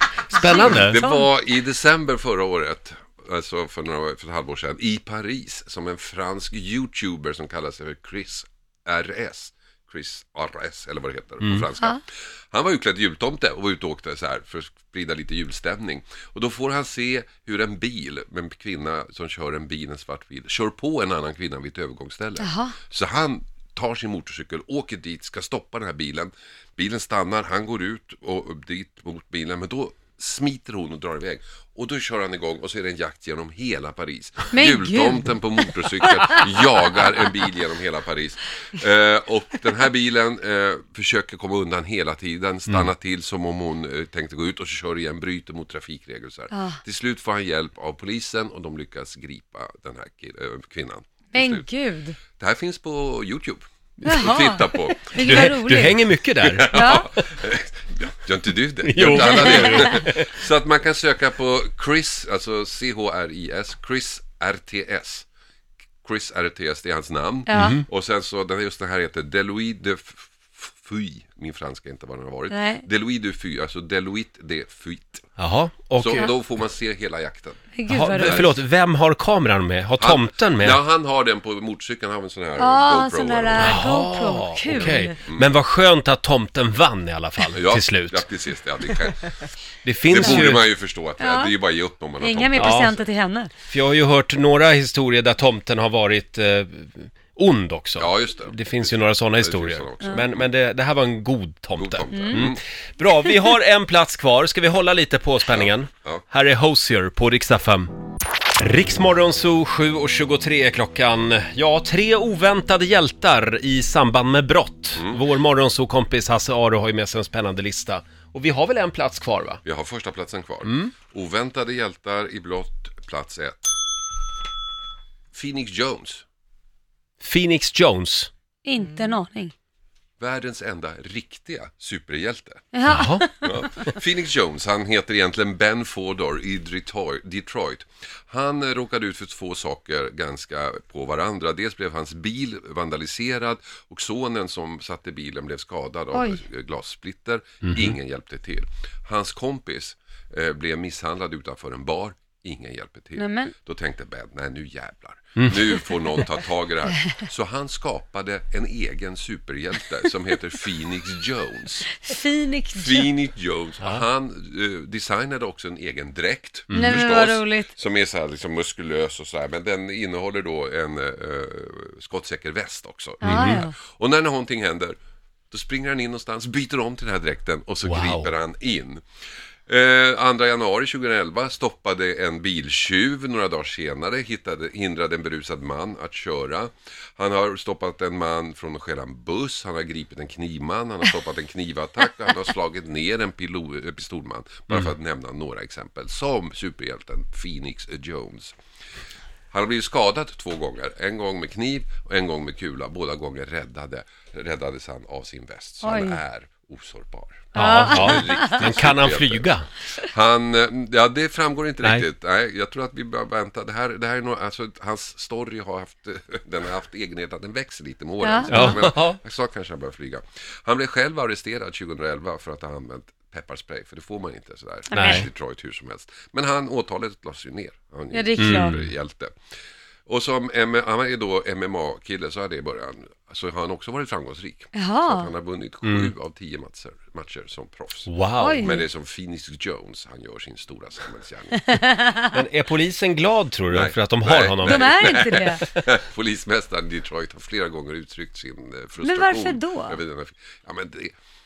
Spännande. Det var i december förra året, alltså för, några, för ett halvår sedan, i Paris som en fransk youtuber som kallar sig för Chris RS, Chris RS eller vad det heter på franska. Han var utklädd till jultomte och var ute och åkte så här för att sprida lite julstämning. Och då får han se hur en bil, med en kvinna som kör en bil, en svart bil, kör på en annan kvinna vid ett övergångsställe. Så han tar sin motorcykel, åker dit, ska stoppa den här bilen. Bilen stannar, han går ut och upp dit mot bilen, men då smiter hon och drar iväg. Och då kör han igång och så är det en jakt genom hela Paris. Men Jultomten på motorcykel jagar en bil genom hela Paris. Eh, och den här bilen eh, försöker komma undan hela tiden, stanna till som om hon eh, tänkte gå ut och så kör igen, bryter mot trafikregler. och Så här. Till slut får han hjälp av polisen och de lyckas gripa den här kill- eh, kvinnan. till Men slut. gud. Det här finns på Youtube. Jaha. Att titta på. Vilket vad Du, roligt. du hänger mycket där. ja. Gör inte du det? Jo. Gör inte alla det? Så att man kan söka på Chris, alltså C-H-R-I-S, Chris RTS. Chris RTS, det är hans namn. Ja. Mhm. Och sen så, den här- just den här heter Deluis de F- F- Fuy. Min franska är inte vad den har varit. Nej. Deluis de Fuy, alltså Deluit de Fuit. Jaha, och... Så då får man se hela jakten. Men Gud Jaha, vad roligt. förlåt, vem har kameran med? Har tomten med? Ja, han har den på motorcykeln, han har en sån här Ja, en GoPro sån eller vad det där är. äh, GoPro. Ah, Kul. okej. Men vad skönt att tomten vann i alla fall, Ja, till slut. Ja, till sist. Ja, det, kan, Det det finns borde ju... man ju förstå att det Ja. är ju bara att ge upp om man har Inga mer tomten. presenter till henne. För jag har ju hört några historier där tomten har varit eh, ond också. Ja, just det. Det finns ju några sådana finns historier. såna också. Men, men det, det här var en god tomte. God tomte. Mm. Bra, vi har en plats kvar. Ska vi hålla lite på spänningen? Ja. Här är Hosier på riksdag 5. Riksmorgon Zoo 7.23 är klockan. Ja, tre oväntade hjältar i samband med brott. Mm. Vår morgonzoo-kompis Hasse Aro har ju med sig en spännande lista. Och vi har väl en plats kvar va? Vi har första platsen kvar. Mm. Oväntade hjältar i blått, plats ett. Phoenix Jones, Phoenix Jones. Inte en aning. världens enda riktiga superhjälte. Ja. Jaha. Ja. Phoenix Jones, han heter egentligen Ben Fodor i Detroit- Detroit. Han eh, råkade ut för två saker ganska på varandra. Dels blev hans bil vandaliserad och sonen som satte bilen blev skadad av Oj. Mhm. eh, glassplitter. Ingen hjälpte till. Hans kompis eh, blev misshandlad utanför en bar. Ingen hjälper till. Nämen. Mm. Då tänkte Ben, nej nu jävlar. Nu får någon ta tag i det här. Så han skapade en egen superhjälte som heter Phoenix Jones. Phoenix. Phoenix Jones, han eh, designade också en egen dräkt Nej, men vad roligt. Som är så här liksom muskulös och så här, men den innehåller då en eh, skottsäker väst också. Ja, ja. Och när någonting händer, då springer han in någonstans, byter om till den här dräkten och så Wow. griper han in. Eh, 2 januari 2011 stoppade en biltjuv några dagar senare, hittade, hindrade en berusad man att köra. Han har stoppat en man från att stjäla en buss, han har gripit en knivman, han har stoppat en knivattack och han har slagit ner en pilo, eh, pistolman. Bara för att nämna några exempel, som superhjälten Phoenix Jones. Han har blivit skadad två gånger. En gång med kniv och en gång med kula. Båda gånger räddade, räddades han av sin väst. Så han Oj. är osårbar. Ja, ja. Riktigt Men kan han superhjälte. flyga? Han, eh, ja det framgår inte Nej. riktigt. Nej, jag tror att vi bör vänta. Det här, det här är nog, alltså hans story har haft, den har haft egenheten att den växer lite med åren. Ja. Så, men, Ja. jag sa kanske han börjar flyga. Han blev själv arresterad 2011 för att ha använt pepparspray, för det får man inte sådär. Nej. I Detroit hur som helst. Men han, åtalet lades ju ner. Han Mm. Ja, det är klart. hjälte. Och som M- han är då MMA-kille, så här det i början, så har han också varit framgångsrik. Jaha. Så att han har vunnit sju Mm. av tio matcher, matcher som proffs. Wow. Oj. Men det är som Phoenix Jones, han gör sin stora samhällsgärning. Men är polisen glad tror du Nej. för att de har Nej, honom? De är inte det. Polismästaren i Detroit har flera gånger uttryckt sin eh, frustration. Men varför då? över den här- Ja, men det